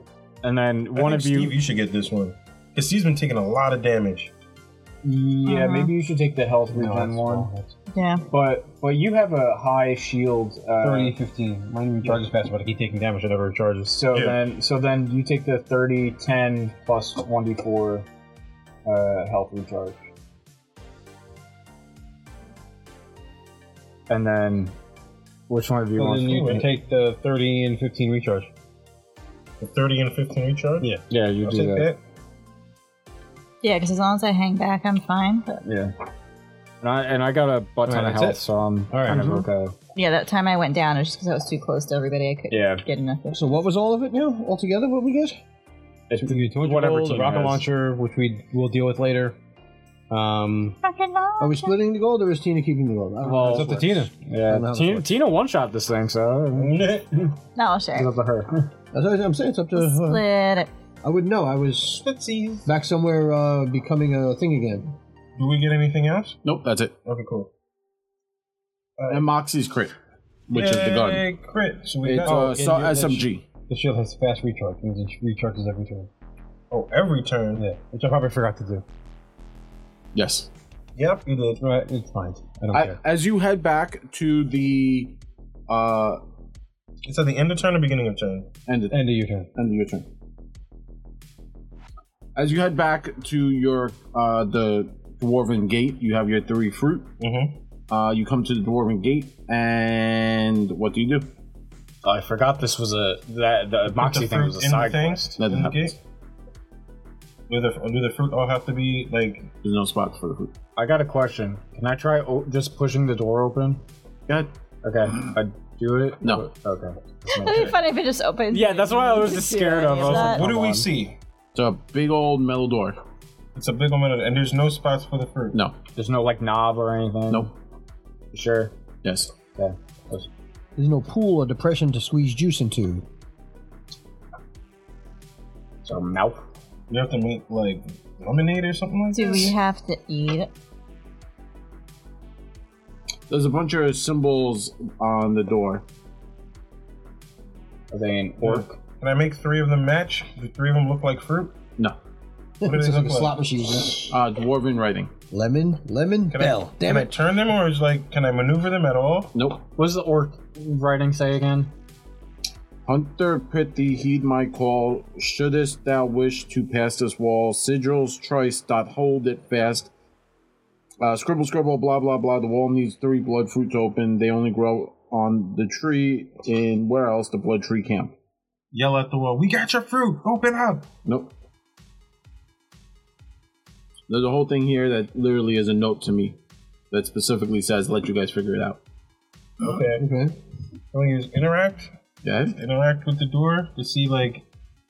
And then I one think, of you. Steve, you should get this one. Because he's been taking a lot of damage. Yeah, Uh-huh. maybe you should take the health No, regen that's one. wrong. That's Yeah. But but you have a high shield. Uh, 30, 15. Mine recharges faster, but I keep taking damage, it never recharges. So Yeah. then so then you take the 30, 10 plus 1d4 uh, health recharge. And then which one of you Oh, Well, wants then you can take the 30 and 15 recharge. The 30 and 15 recharge? Yeah. Yeah, you I'll do take that. that. Yeah, because as long as I hang back, I'm fine. But Yeah. And I, and I got a butt ton Alright, that's of health, it. so I'm Alright. kind Hmm? of okay. yeah, that time I went down, it was just because I was too close to everybody. I couldn't Yeah. get enough. So what was all of it now? Altogether, what we get? It's Whatever. whatever the team rocket has. launcher, which we will deal with later. Um, Fucking Are we splitting the gold or is Tina keeping the gold? I don't know how it's this up to works. Tina. don't know how Yeah. this Tina, works. Tina one shot this thing, so No, I'll share. it's up to her. That's what I'm saying. It's up to her. Split it. I wouldn't know. I was Tootsies. back somewhere uh, becoming a thing again. Do we get anything else? Nope, that's it. Okay, cool. And Moxie's crit, which is the gun. Yay, Crit. So we It's got, uh, so SMG. The shield has fast recharge, means it recharges every turn. oh, every turn. Yeah, which I probably forgot to do. Yes. Yep, you did. Right, it's fine. I don't I, care. as you head back to the uh, It's at the end of turn or beginning of turn? end of, end End of your turn. of your turn. As you head back to your uh, the dwarven gate, you have your three fruit. Mm-hmm. Uh, you come to the dwarven gate, and what do you do? Oh, I forgot this was a that the Moxie thing was a side quest. Nothing in the happens. gate? Do the, do the fruit all have to be, like, There's no spots for the fruit. I got a question. Can I try o- just pushing the door open? Yeah. Okay, I do it. No. Okay. That'd be fun if it just opened. Yeah, that's what I was just scared of. I was like, what Come do we on. see? It's a big old metal door. It's a big omen, and there's no spots for the fruit. No. There's no like knob or anything. Nope. You Sure. Yes. Okay. There's no pool or depression to squeeze juice into. So mouth. You have to make, like, lemonade or something like Do that? we have to eat? There's a bunch of symbols on the door. Are they an orc? Can I make three of them match? Do three of them look like fruit? No. What do It's they like look a like? slot machine. yeah. Uh, dwarven writing. Lemon, lemon, Can I- bell. Damn Can I it. turn them or is like can I maneuver them at all? Nope. What does the orc writing say again? Hunter, pity, heed my call. Shouldest thou wish to pass this wall, sigils choice dot hold it fast. Uh, scribble, scribble, blah, blah, blah. The wall needs three blood fruit to open. They only grow on the tree in where else? The blood tree camp. Yell at the wall. We got your fruit. Open up. Nope. There's a whole thing here that literally is a note to me that specifically says, let you guys figure it out. Okay. Okay. Can we use interact? Yeah? Interact with the door to see like